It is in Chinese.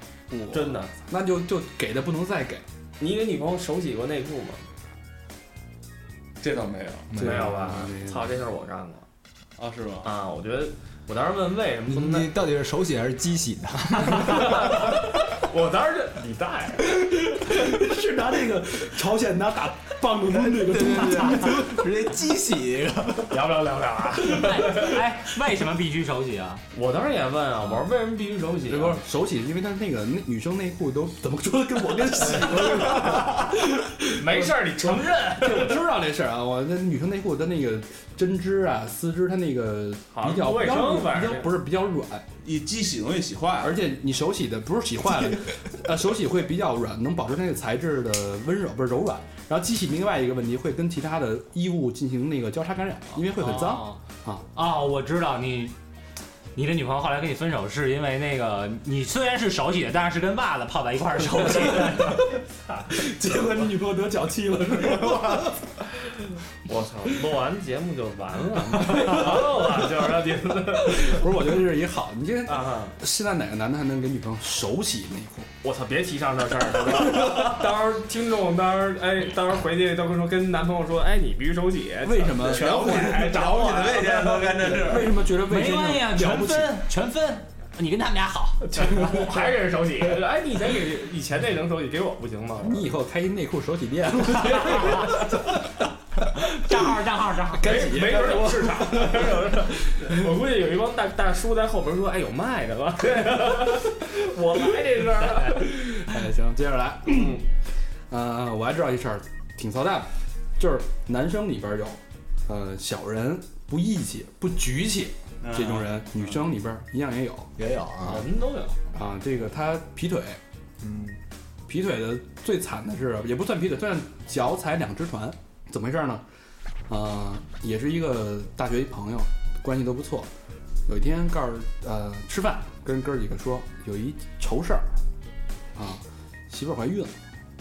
嗯真的。那就就给的不能再给。你给女朋友手洗过内裤吗？这倒没有没有吧没？有操，这事儿我干过啊，是吗？啊！我觉得我当时问为什么你不能你到底是手洗还是机洗 的？我当时就你啊大爷！是拿那个朝鲜拿打棒子那个东西直接机洗一个，聊不聊聊不聊啊！哎哎，为什么必须手洗啊？我当时也问啊，我说为什么必须手洗啊？不是手洗，因为他那个那女生内裤都怎么说的，跟我跟洗没事儿，你承认。对，我知道这事儿啊，我那女生内裤的那个针织啊、丝织，它那个好比较不卫生比较软反比正较不是比较软，一机洗容易洗坏了，而且你手洗的不是洗坏了，呃，手洗会比较软，能保持它那个材质的温柔，不是柔软。然后机洗另外一个问题会跟其他的衣物进行那个交叉感染，因为会很脏。啊哦。哦，我知道你，你的女朋友后来跟你分手是因为那个，你虽然是手洗的，但是是跟袜子泡在一块儿手 洗的。结果你女朋友得脚 气了，是吧？我操，录完节目就完了， 完了，就是让你们不是，我觉得这是一好。你这啊！现在哪个男的还能给女朋友手洗内裤？我操，别提上这事儿 了。到时候听众，到时候哎，到时候回去到时候说跟男朋友说，哎，你必须手洗，为什么？全 毁，找我啊的卫生都干这事儿。为什么觉得卫没生关系啊，了全不起？分全分，你跟他们俩 好。我还是手洗。哎，你以前给以前那能手洗，给我不行吗？你以后开一内裤手洗店，账号账号账号，没没准有市场，我估计有一帮大大叔在后边说：“哎，有卖的吧？” 我来这事儿，哎，行，接着来。呃，我还知道一事儿，挺操蛋的，就是男生里边有，呃，小人不义气、不局气嗯这种人，女生里边一样也有嗯也有啊，什么都有。啊。这个他劈腿，嗯，劈腿的最惨的是，也不算劈腿，算脚踩两只船，怎么回事呢？呃，也是一个大学一朋友，关系都不错。有一天告诉呃吃饭，跟哥儿几个说有一愁事儿，啊，媳妇儿怀孕了。